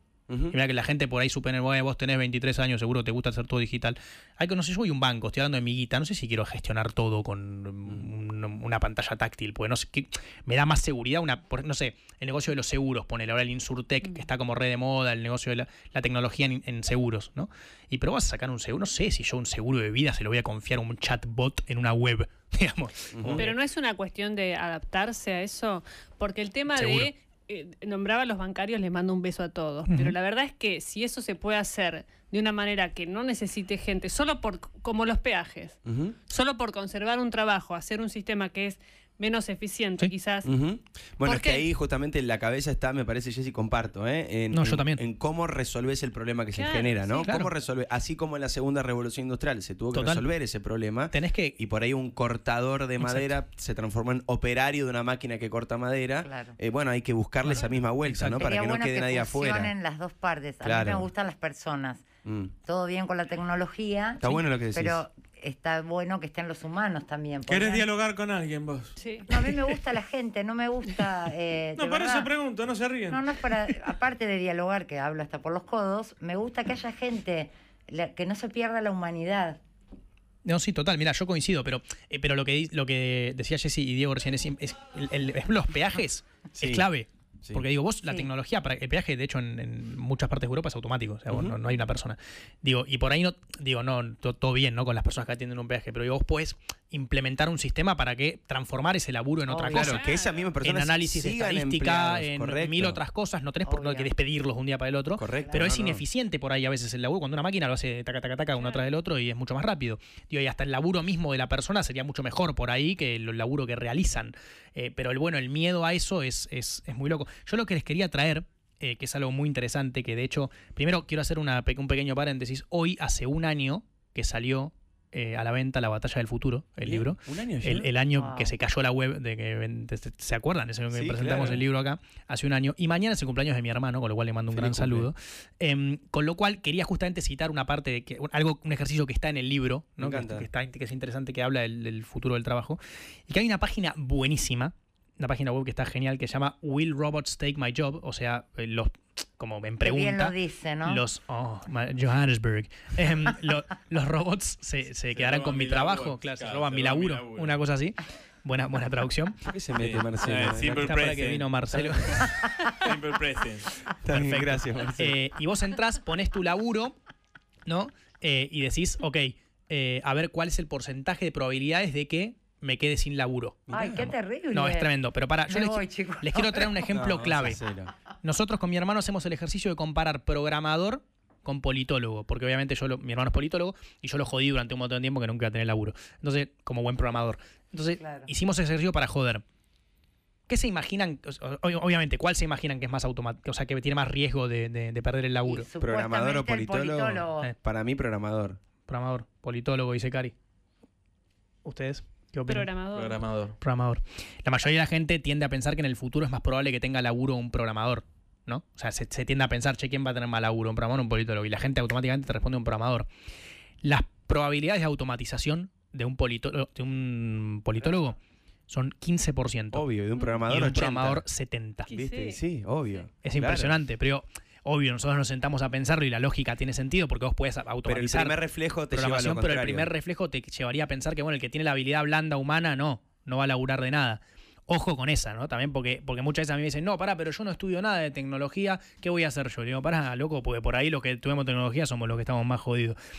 Ujú. Y mira que la gente por ahí supone, "Bueno, vos tenés 23 años, seguro te gusta hacer todo digital. Hay que, no sé, yo voy a un banco, estoy hablando de mi guita, no sé si quiero gestionar todo con un- una pantalla táctil, porque no sé, qué- me da más seguridad, una, por- no sé, el negocio de los seguros, ponele ahora el Insurtech, que está como red de moda, el negocio de la, la tecnología en, en seguros, ¿no? Y pero vas a sacar un seguro, no sé si yo un seguro de vida se lo voy a confiar a un chatbot en una web, digamos. Como que- Pero no es una cuestión de adaptarse a eso, porque el tema Seguro. de eh, nombraba a los bancarios, les mando un beso a todos, Ujú. pero la verdad es que si eso se puede hacer de una manera que no necesite gente, solo por como los peajes, Ujú. solo por conservar un trabajo, hacer un sistema que es menos eficiente, Sí. quizás. Ujú. Bueno, ¿Por es que qué? ahí justamente la cabeza está, me parece, Jessy, comparto, ¿eh? En, No, yo en- también. En cómo resolves el problema que Claro, se genera, ¿no? sí. Claro. ¿Cómo resolve? Así como en la segunda revolución industrial se tuvo que Total. resolver ese problema. Tenés que Y por ahí un cortador de Exacto. madera se transformó en operario de una máquina que corta madera. Claro. Eh, bueno, hay que buscarle esa misma vuelta, Exacto. ¿no? Para Sería que no bueno quede que nadie afuera. fusionen las dos partes. A mí Claro. me gustan las personas. Mm. Todo bien con la tecnología. Está bueno lo que decís. Pero está bueno que estén los humanos también. porque- ¿Querés dialogar con alguien vos? Sí. No, a mí me gusta la gente, no me gusta. eh, No, de para verdad. eso pregunto, no se ríen. No, no es para. Aparte de dialogar, que hablo hasta por los codos, me gusta que haya gente, la- que no se pierda la humanidad. No, sí, total. Mira, yo coincido, pero, eh, pero lo que di- lo que decía Jesse y Diego recién es, es- el- el- es los peajes Sí. es clave. Sí. Porque digo, vos la Sí. tecnología, para el peaje, de hecho, en, en muchas partes de Europa es automático, o sea, vos no, no hay una persona. Digo, y por ahí no, digo, no, to- todo bien, ¿no? Con las personas que atienden un peaje, pero digo, vos podés implementar un sistema para que transformar ese laburo en otra Obvio. cosa. Claro, que esas mismas En personas análisis de sigan estadística, empleados, en correcto. mil otras cosas, no tenés por no hay que Obvio. despedirlos de un día para el otro. Correcto, Pero no, es no. ineficiente por ahí a veces el laburo, cuando una máquina lo hace taca, taca, taca, uno tras del otro y es mucho más rápido. Digo, y hasta el laburo mismo de la persona sería mucho mejor por ahí que el laburo que realizan. Eh, pero el bueno, el miedo a eso es, es, es muy loco. Yo lo que les quería traer, eh, que es algo muy interesante, que de hecho, primero quiero hacer una, pe- un pequeño paréntesis. Hoy, hace un año que salió eh, a la venta La Batalla del Futuro, el Bien, libro. Un año ya. El, el año Wow. que se cayó la web, de que ven- de- de- ¿se acuerdan? Ese año que Sí, presentamos claro. el libro acá hace un año. Y mañana es el cumpleaños de mi hermano, con lo cual le mando un Feliz gran saludo. Em, con lo cual quería justamente citar una parte, de que, un- algo, un ejercicio que está en el libro, ¿no? Me que, encanta. que está, que es interesante, que habla del, del futuro del trabajo. Y que hay una página buenísima, una página web que está genial, que se llama Will Robots Take My Job? O sea, eh, los, como en Que pregunta. bien lo dice, ¿no? Los. Oh, ma- Johannesburg. Em, lo- los robots se, se quedarán roban con mi mi laburo, trabajo. Claro, se claro, roban se mi roban mi laburo. laburo. Una cosa así. Buena, buena traducción. ¿Por qué se mete Marcelo? Eh, Acá siempre Está está- para que vino Marcelo. Simple present. está bien, Gracias, Marcelo. Eh, y vos entrás, pones tu laburo, ¿no? Eh, y decís, ok, eh, a ver cuál es el porcentaje de probabilidades de que me quede sin laburo. Ay, qué terrible. No, es tremendo. Pero para, yo Me les, voy, chicos. les quiero traer un ejemplo No, clave. Marcelo. Nosotros con mi hermano hacemos el ejercicio de comparar programador con politólogo, porque obviamente yo lo- mi hermano es politólogo y yo lo jodí durante un montón de tiempo que nunca iba a tener laburo. Entonces, como buen programador. Entonces, Claro. hicimos ese ejercicio para joder. ¿Qué se imaginan? O sea, ob- Obviamente, ¿cuál se imaginan que es más automático? O sea, que tiene más riesgo de, de- de perder el Y laburo. ¿Programador o supuestamente el politólogo? Eh. Para mí, programador. Programador, politólogo, dice Cari. ¿Ustedes? ¿Qué opinan? Oh. Programador. Programador. programador. La mayoría de la gente tiende a pensar que en el futuro es más probable que tenga laburo un programador, ¿no? O sea, se, se tiende a pensar, che, ¿quién va a tener más laburo? ¿Un programador o un politólogo? Y la gente automáticamente te responde un programador. Las probabilidades de automatización de un, politó- de un politólogo son 15%. Obvio, y de un programador Y de un 80. programador 70. Y ¿Viste? Y sí. Sí, obvio. Es Claro. impresionante, pero obvio, nosotros nos sentamos a pensarlo y la lógica tiene sentido porque vos puedes Pero el automatizar primer reflejo te lleva a lo programación, pero el contrario. primer reflejo te llevaría a pensar que, bueno, el que tiene la habilidad blanda humana, no, no va a laburar de nada. Ojo con esa, ¿no? También porque, porque muchas veces a mí me dicen, no, pará, pero yo no estudio nada de tecnología, ¿qué voy a hacer yo? Y digo, pará, loco, porque por ahí los que estudiamos tecnología somos los que estamos más jodidos.